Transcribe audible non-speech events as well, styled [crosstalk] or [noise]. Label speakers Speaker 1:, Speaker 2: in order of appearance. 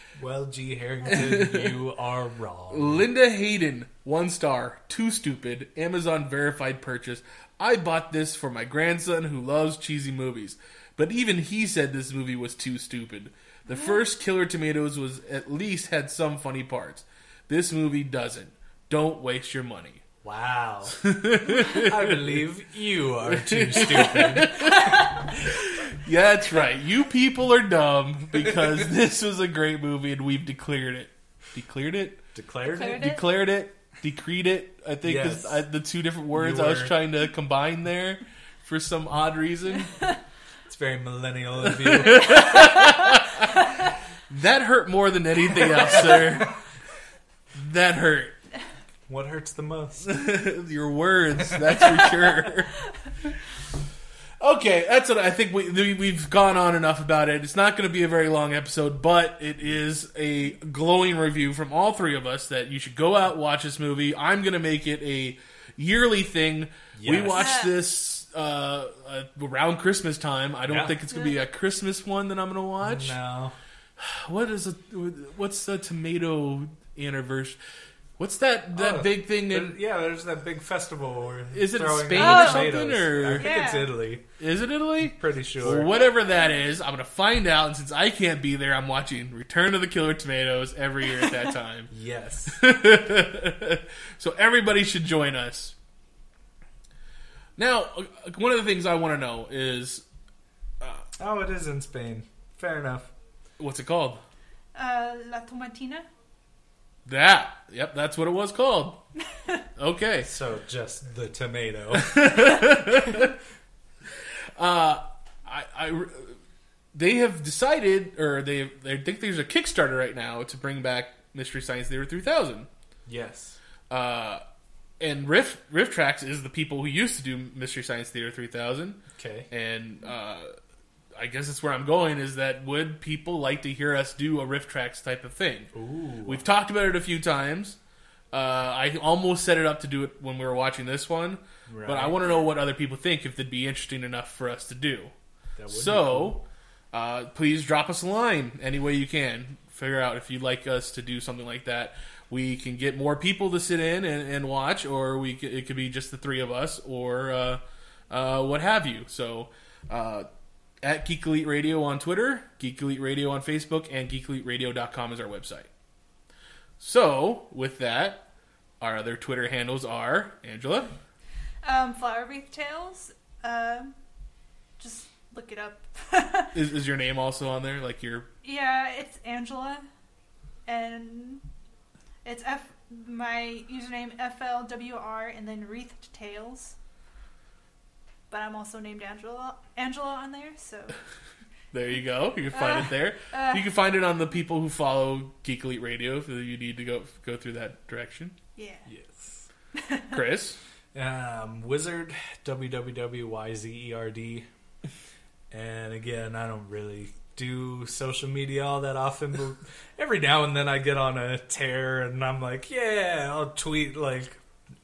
Speaker 1: well, G. Harrington, you are wrong.
Speaker 2: Linda Hayden, one star, too stupid, Amazon verified purchase. I bought this for my grandson who loves cheesy movies, but even he said this movie was too stupid. The first Killer Tomatoes was at least had some funny parts. This movie doesn't. Don't waste your money.
Speaker 1: Wow. I believe you are too stupid.
Speaker 2: Yeah, that's right. You people are dumb because this was a great movie and we've declared it. Declared it?
Speaker 1: Declared
Speaker 3: Declared
Speaker 1: it.
Speaker 3: it.
Speaker 2: Declared it? Decreed it? I think
Speaker 1: Yes.
Speaker 2: is uh, the two different words I was
Speaker 1: were.
Speaker 2: trying to combine there for some odd reason.
Speaker 1: [laughs] It's very millennial of
Speaker 2: [laughs]
Speaker 1: you. [laughs]
Speaker 2: That hurt more than anything else, sir. that hurt.
Speaker 1: What hurts the most?
Speaker 2: [laughs] Your words, that's for sure. [laughs] Okay, that's what I think we, we- we've gone on enough about it. It's not going to be a very long episode, but it is a glowing review from all three of us that you should go out watch this movie. I'm going to make it a yearly thing. We
Speaker 1: Yes.
Speaker 2: watched
Speaker 3: Yeah.
Speaker 2: this uh, uh, around Christmas time. I don't
Speaker 1: Yeah.
Speaker 2: think it's going to be a Christmas one that I'm going to watch.
Speaker 1: no.
Speaker 2: What is a what's the tomato anniversary? What's that that
Speaker 1: Oh,
Speaker 2: big thing?
Speaker 1: There-
Speaker 2: In,
Speaker 1: yeah, there's that big festival where
Speaker 2: Is it
Speaker 1: throwing
Speaker 3: or
Speaker 2: Spain
Speaker 1: out
Speaker 3: something,
Speaker 1: tomatoes.
Speaker 2: or-
Speaker 1: I think it's
Speaker 3: Yeah.
Speaker 1: Italy.
Speaker 2: is it Italy?
Speaker 1: Pretty
Speaker 2: Well,
Speaker 1: sure.
Speaker 2: Whatever that is, I'm gonna find out. And since I can't be there, I'm watching Return of the Killer Tomatoes every year at that time. [laughs]
Speaker 1: Yes.
Speaker 2: so everybody should join us. Now, uh, one of the things I want to know is
Speaker 1: oh, it is in Spain. Fair enough.
Speaker 2: what's it called?
Speaker 3: Uh, La Tomatina?
Speaker 2: That. Yep, that's what it was called. Okay.
Speaker 1: So just the tomato.
Speaker 2: I, I they have decided, or they, they think there's a Kickstarter right now to bring back Mystery Science Theater 3000.
Speaker 1: [laughs] yes.
Speaker 2: Uh, and Riff Riff Tracks is the people who used to do Mystery Science Theater 3000,
Speaker 1: Okay.
Speaker 2: and uh, I guess that's where I'm going. Is that would people like to hear us do a Riff Tracks type of thing?
Speaker 1: Ooh.
Speaker 2: We've talked about it a few times. Uh, I almost set it up to do it when we were watching this one, but I
Speaker 1: Right.
Speaker 2: want to know what other people think if they'd be interesting enough for us to do.
Speaker 1: That would be
Speaker 2: So, uh, please drop us a line any way you can. Figure out if you'd like us to do something like that. We can get more people to sit in and, and watch, or we c- it could be just the three of us, or uh, uh, what have you. So, uh, at Geek Elite Radio on Twitter, Geek Elite Radio on Facebook, and geekeliteradio.com is our website. So, with that, our other Twitter handles are Angela.
Speaker 3: Um, Flower Wreath Tales? Um, just look it up. [laughs]
Speaker 2: Is, is your name also on there? Like your
Speaker 3: yeah, it's Angela. And it's F. My username FLWR and then Wreathed Tales. But I'm also named Angela Angela on there, so
Speaker 2: There you go. You can find it there.
Speaker 3: uh.
Speaker 2: you can find it on the people who follow Geek Elite Radio if you need to go go through that direction.
Speaker 3: yeah.
Speaker 1: Yes.
Speaker 2: Chris,
Speaker 1: Um, Wizard, WWWYZERD. E And again, I don't really do social media all that often, but every now and then I get on a tear and I'm like, yeah, I'll tweet like